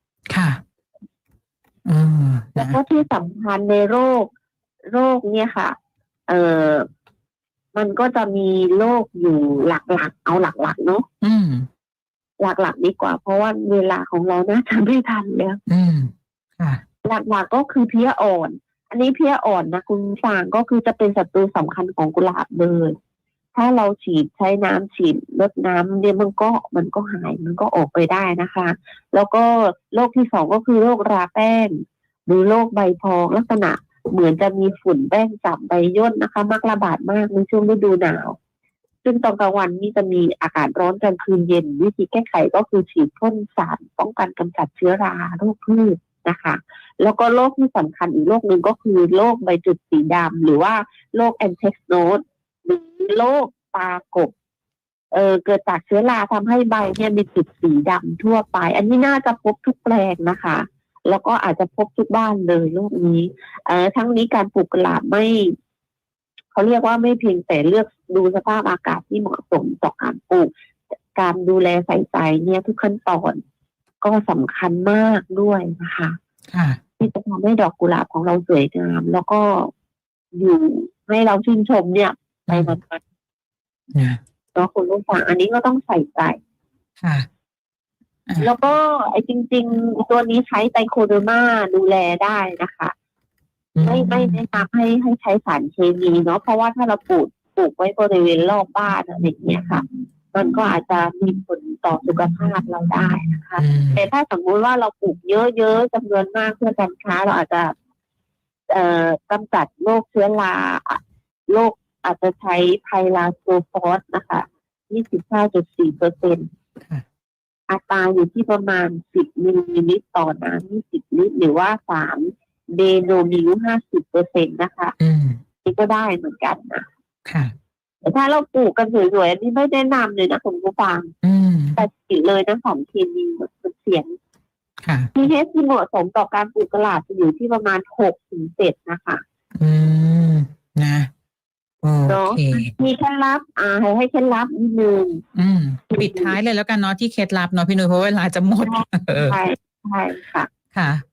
ค่ะอืมแล้วนะก็ที่สำคัญในโรค โรคเนี่ยค่ะ เอ่อมันก็จะมีโรคอยู่หลักๆ เอาหลักๆเนาะอืมหลักๆดีกว่า เพราะว่าเวลาของเราน่าจะไม่ทันแล้วอืมค่ะหลักๆก็คือเพี้ยอ่อน อันนี้เพี้ยอ่อนนะคุณฟางก็คือจะเป็นศัตรูสำคัญของกุหลาบเลย ถ้าเราฉีดใช้น้ำฉีดลดน้ำเนี่ยมันก็มันก็หายมันก็ออกไปได้นะคะ แล้วก็โรคที่สองก็คือโรคราแป้ง หรือโรคใบพองลักษณะเหมือนจะมีฝุ่นแป้งจับใบย่นนะคะ มักระบาดมากในช่วงฤดูหนาว ซึ่งตอนกลางวันนี่จะมีอากาศร้อนกลางคืนเย็น วิธีแก้ไขก็คือฉีดพ่นสารป้องกันกำจัดเชื้อราโรคพืชนะคะ แล้วก็โรคที่สำคัญอีกโรคหนึ่งก็คือโรคใบจุดสีดำหรือว่าโรคแอนเท็กโนด หรือโรคตากบเออเกิดจากเชื้อราทำให้ใบเนี่ยมีจุดสีดำทั่วไป อันนี้น่าจะพบทุกแปลงนะคะ แล้วก็อาจจะพบทุกบ้านเลยโรคนี้ เอ่อทั้งนี้การปลูกกุหลาบไม่เขาเรียกว่าไม่เพียงแต่เลือกดูสภาพอากาศที่เหมาะสมต่อการปลูก การดูแลใส่ใจเนี่ยทุกขั้นตอนก็สำคัญมากด้วยนะคะค่ะทีที่จะทำให้ดอกกุหลาบของเราสวยงาม แล้วก็อยู่ให้เราชื่นชมเนี่ย ไปนานนะๆเนาะคุณผู้ฟังอันนี้ก็ต้องใส่ใจค่ะอะแล้วก็ไอ้จริง ๆ ตัวนี้ใช้ไตโคเดอร์มาดูแลได้นะคะ ไม่ไม่แนะนำให้ให้ใช้สารเคมีเนาะเพราะว่าถ้าเราปลูกปลูกไว้บริเวณรอบบ้านอะไรอย่างเงี้ยค่ะ มันก็อาจจะมีผลต่อสุขภาพเราได้นะคะอืมแต่ถ้าสมมุติว่าเราปลูกเยอะๆจำนวนมากเพื่อการค้าเราอาจจะ เอ่อกำจัดโรคเชื้อราโรค อาจจะใช้ไพลาโซฟอสนะคะ29.4เปอร์เซ็นต์ค่ะอัตราอยู่ที่ประมาณ 10มิลลิลิตรต่อน้ำ20ลิตร หรือว่า 3 เดโนมิล50เปอร์เซ็นต์นะคะอืมนี่ก็ได้เหมือนกันนะค่ะแต่ถ้าเราปลูกกันสวยๆอันนี้ไม่แนะนำเลยนะคุณผู้ฟังอืมแต่ติดเลยนะสารเคมีมันเสียงค่ะ pH ที่เหมาะสมต่อการปลูกกระหลาดจะอยู่ที่ประมาณ6ถึง7นะคะ อืม นะโอ เนาะเคมีเคล็ดลับอ่าให้ให้เคล็ดลับนิดนึงอืมปิดท้ายเลยแล้วกันเนาะที่เคล็ดลับเนาะพี่นุ้ยเพราะเวลาจะหมดเออใช่ใช่ค่ะค่ะ